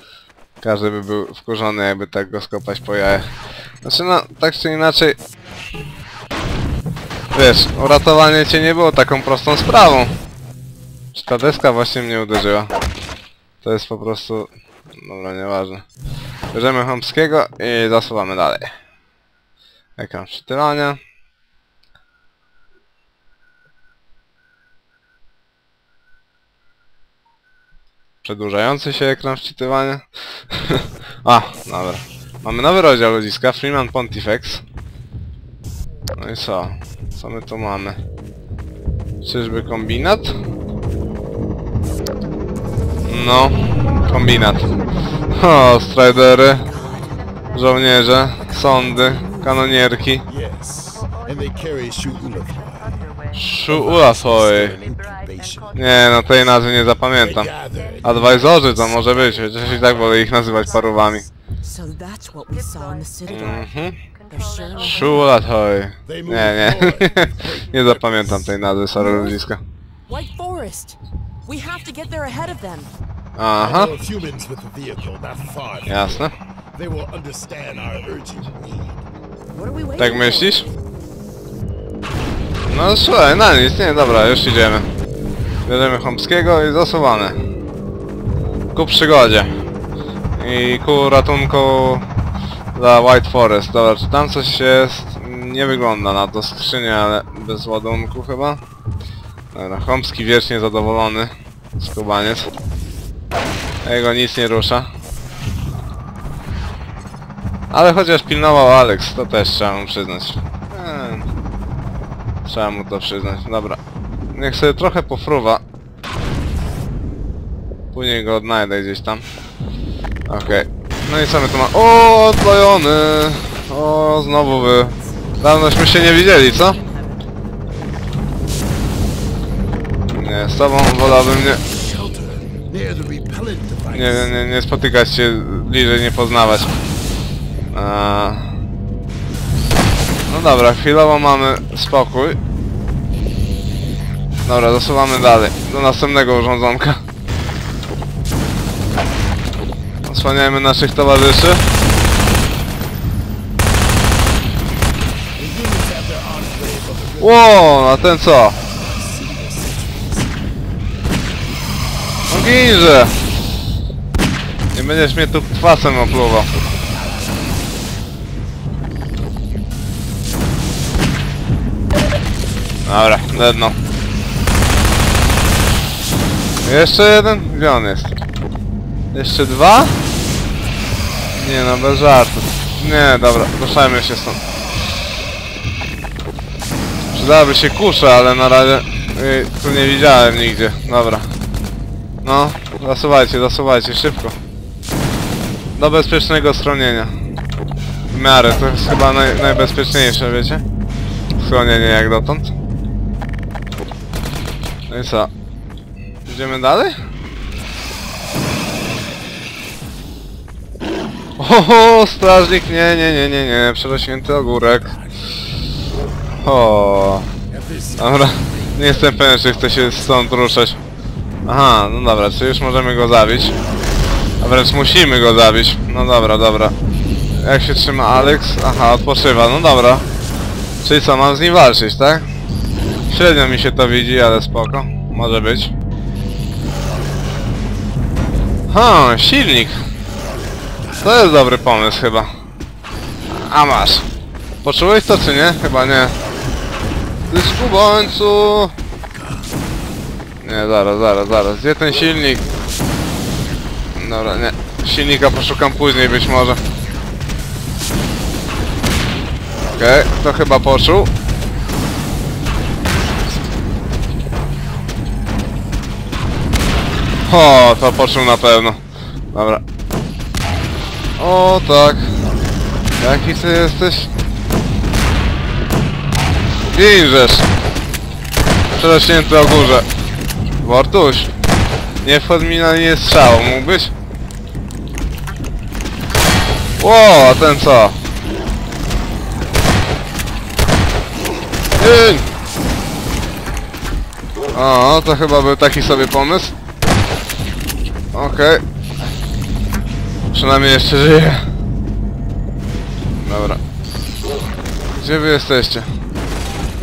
Każdy by był wkurzony, jakby tak go skopać po jajach. Znaczy no, tak czy inaczej... Wiesz, uratowanie cię nie było taką prostą sprawą. Czy ta deska właśnie mnie uderzyła? To jest po prostu... Dobra, nieważne. Bierzemy Chomskiego i zasuwamy dalej. Ekran czytywania. Przedłużający się ekran wczytywania. A, dobra. Mamy nowy rozdział ludziska, Freeman Pontifex. No i co? Co my tu mamy? Czyżby kombinat? No, kombinat. O, stridery, żołnierze, sądy, kanonierki. And Nie, no tej nazwy nie zapamiętam. Advisorzy to może być, chociaż i tak wolę ich nazywać parowami. So that's what we saw in the Citadel. Mhm. They Nie, nie. nie zapamiętam tej nazwy, sorry ludziska. White Forest! We have to get there ahead of them. Aha, jasne. Tak myślisz? No słuchaj, na nic, nie, dobra, już idziemy. Bierzemy Chomskiego i zasuwane. Ku przygodzie. I ku ratunku dla White Forest. Dobra, czy tam coś jest? Nie wygląda na to skrzynię, ale bez ładunku chyba. Dobra, Chomski wiecznie zadowolony. Skubaniec. Jego nic nie rusza. Ale chociaż pilnował Alex, to też trzeba mu przyznać. Eee, Trzeba mu to przyznać. Dobra. Niech sobie trochę pofruwa. Później go odnajdę gdzieś tam. Okej. No i co my tu mamy? O, odklejony! O, znowu wy. Dawnośmy się nie widzieli, co? Nie, z tobą wolałbym nie... Nie, nie, nie, spotykać się bliżej, nie poznawać. A... No dobra, chwilowo mamy spokój. Dobra, zasuwamy dalej. Do następnego urządzonka. Osłaniajmy naszych towarzyszy. Ło, a ten co? No ginże! Nie będziesz mnie tu kwasem opluwał. Dobra, jedno. Jeszcze jeden? Gdzie on jest? Jeszcze dwa? Nie no, bez żartów. Nie, dobra, ruszajmy się stąd. Przydałaby się kusza, ale na razie y, tu nie widziałem nigdzie. Dobra. No, zasuwajcie, zasuwajcie, szybko. Do bezpiecznego schronienia. W miarę, to jest chyba naj, najbezpieczniejsze, wiecie? Schronienie jak dotąd. No i co? Idziemy dalej? Oho, strażnik, nie, nie, nie, nie, nie, przerośnięty ogórek. O, dobra, nie jestem pewien, czy chcę się stąd ruszać. Aha, no dobra, czy już możemy go zabić? A wręcz musimy go zabić. No dobra, dobra. Jak się trzyma Alex? Aha, odpoczywa, no dobra. Czyli co, mam z nim walczyć, tak? Średnio mi się to widzi, ale spoko. Może być. Ha, silnik. To jest dobry pomysł chyba. A masz. Poczułeś to czy nie? Chyba nie. Ty skubańcu! Nie, zaraz, zaraz, zaraz. Gdzie ten silnik? Dobra, nie. Silnika poszukam później być może. Okej, to chyba poczuł. O, to poczuł na pewno. Dobra. O, tak. Jaki ty jesteś? Ginżesz! Przerośnięty o górze. Wortuś! Nie wchodź mi na linię strzału, mógłbyś? Ło, a ten co? Gin! O, to chyba był taki sobie pomysł. Okej. Przynajmniej jeszcze żyje. Dobra. Gdzie wy jesteście?